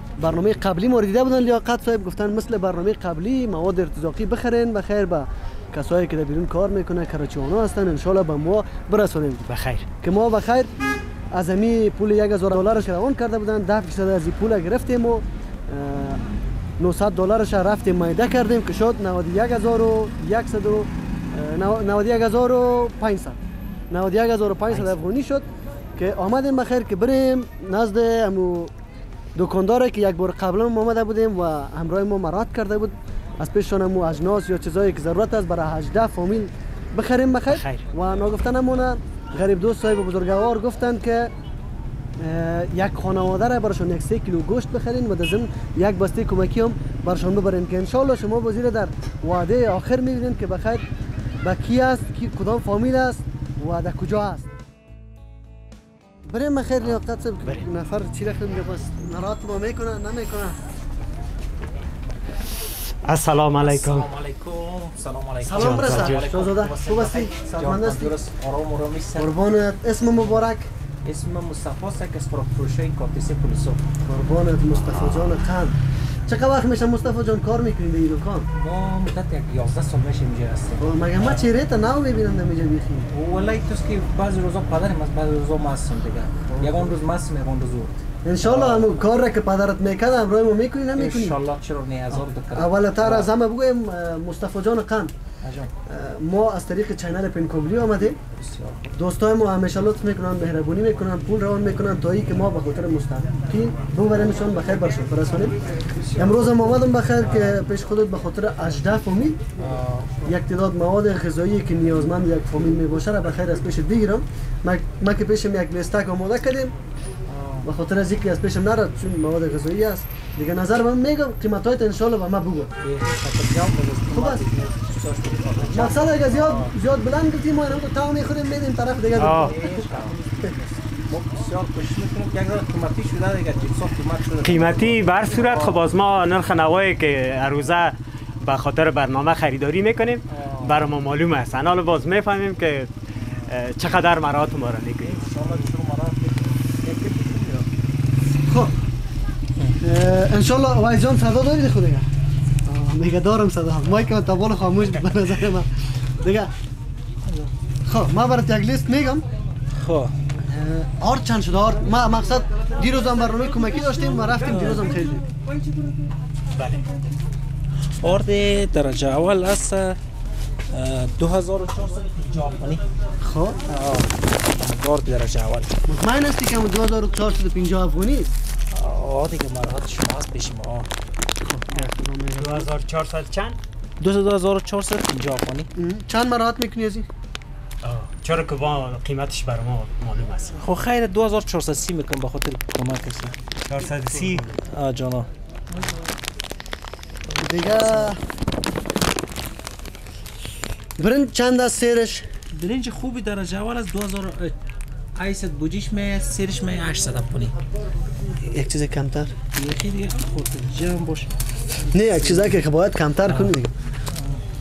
برنامه قبلی ما دیده بودن لیاقت صاحب. گفتن مثل برنامه قبلی مواد ارتزاقی بخرین بخیر با کسایی که در بیرون کار می‌کنه کراچیانا هستن. ان به ما برسونیم. بخیر که ما بخیر از امی پول 1000 دلارش روان کرده بودن. دفع شده از این پول گرفتیم و 900 دلارش رفتیم مایده کردیم که شد 91100 91500 91500 افغانی شد که آمدیم بخیر که بریم نزد امو دکانداره که یک بار قبلا ما آمده بودیم و همراه ما مراد کرده بود از پیششان مو اجناس یا چیزایی که ضرورت است برای 18 فامیل بخریم بخیر خیر. و ناگفتن همونه غریب دوست صاحب بزرگوار گفتن که یک خانواده را براشون یک سه کیلو گوشت بخرین و در یک بسته کمکی هم براشون ببرین که انشالله شما بزیر در وعده آخر می‌بینین که بخیر با کی است کی کدام فامیل است و در کجا است بریم خیر لیاقت نفر چی رخ میگه بس؟ نرات ما می‌کنه نمی‌کنه السلام علیکم. سلام علیکم. سلام علیکم. سلام برسا شاهزاده خوب هستی سلامت هستی. آرام آرام است قربانت اسم مبارک. اسم مصطفی است که از فروشه کارتیس پلیسو قربانت مصطفی جان قند. چقدر وقت میشه مصطفی جان کار می‌کنید این دکان ما مدت یک 11 سال میشه اینجا هستیم. مگه ما چهره تا نو می‌بینم اینجا بیخی؟ والله توست که بعضی روزا پدرم از بعضی روزا ما هستم دیگه. یگان روز ما هستم یگان روز انشالله همون کار را که پدرت می‌کنه امروز ما می‌کنی نمی‌کنی؟ انشالله چرا نه هزار دکتر. اول تر از همه بگویم مصطفی جان قند. ما از طریق چینل پینکوبلی آمده دوستای ما همیشه لطف می‌کنن مهربونی می‌کنن پول روان می‌کنن تا که ما به خاطر مستقیم ببریمشون بخیر برشون برسونیم امروز ما آمدم بخیر که پیش خودت به خاطر 18 فامیل. یک تعداد مواد غذایی که نیازمند یک فامیل می باشه را بخیر از پیش بگیرم ما که پیشم یک لیستک آماده کردیم به خاطر از اینکه از پیشم نرد چون مواد غذایی است دیگه نظر من میگم قیمت های ان شاء الله به ما بگو. خوب است مقصد اگه زیاد زیاد بلند گفتیم ما اینو تا می‌خوریم میدیم طرف دیگه. قیمتی بر صورت. خب از ما نرخ نوایی که عروضه به خاطر برنامه خریداری می‌کنیم. برای ما معلوم است. حالا باز می‌فهمیم که چقدر مرات ما را می‌کنیم خب انشالله وای جان صدا دارید خود دیگه میگه دارم صدا؟ ما که تا بالا خاموش به نظر من. دیگه. خب ما برات یک لیست میگم. خب. آر چند شده آر ما مقصد دیروز هم برنامه کمکی داشتیم و رفتیم دیروز هم خیلی. بله. آرد درجه اول است 2400 ژاپنی خب. آرد درجه اول. مطمئن هستی که 2450 افغانی؟ است آه دیگه مرات شما هست پیش ما 2400 چند؟ 2400 ژاپنی چند مراحت می‌کنی از این؟ چرا که با قیمتش برای ما معلوم است. خب خیر 2430 می‌کنم به خاطر کمک است 430 آ جانا. دیگه. برنج چند از سیرش؟ برنج خوبی درجه اول از 2000 800 بوجیش می سیرش می 800 افغانی یک چیز کمتر؟ یکی دیگه خود جمع باشه. نه یک چیزی که باید کمتر کنی. دیگه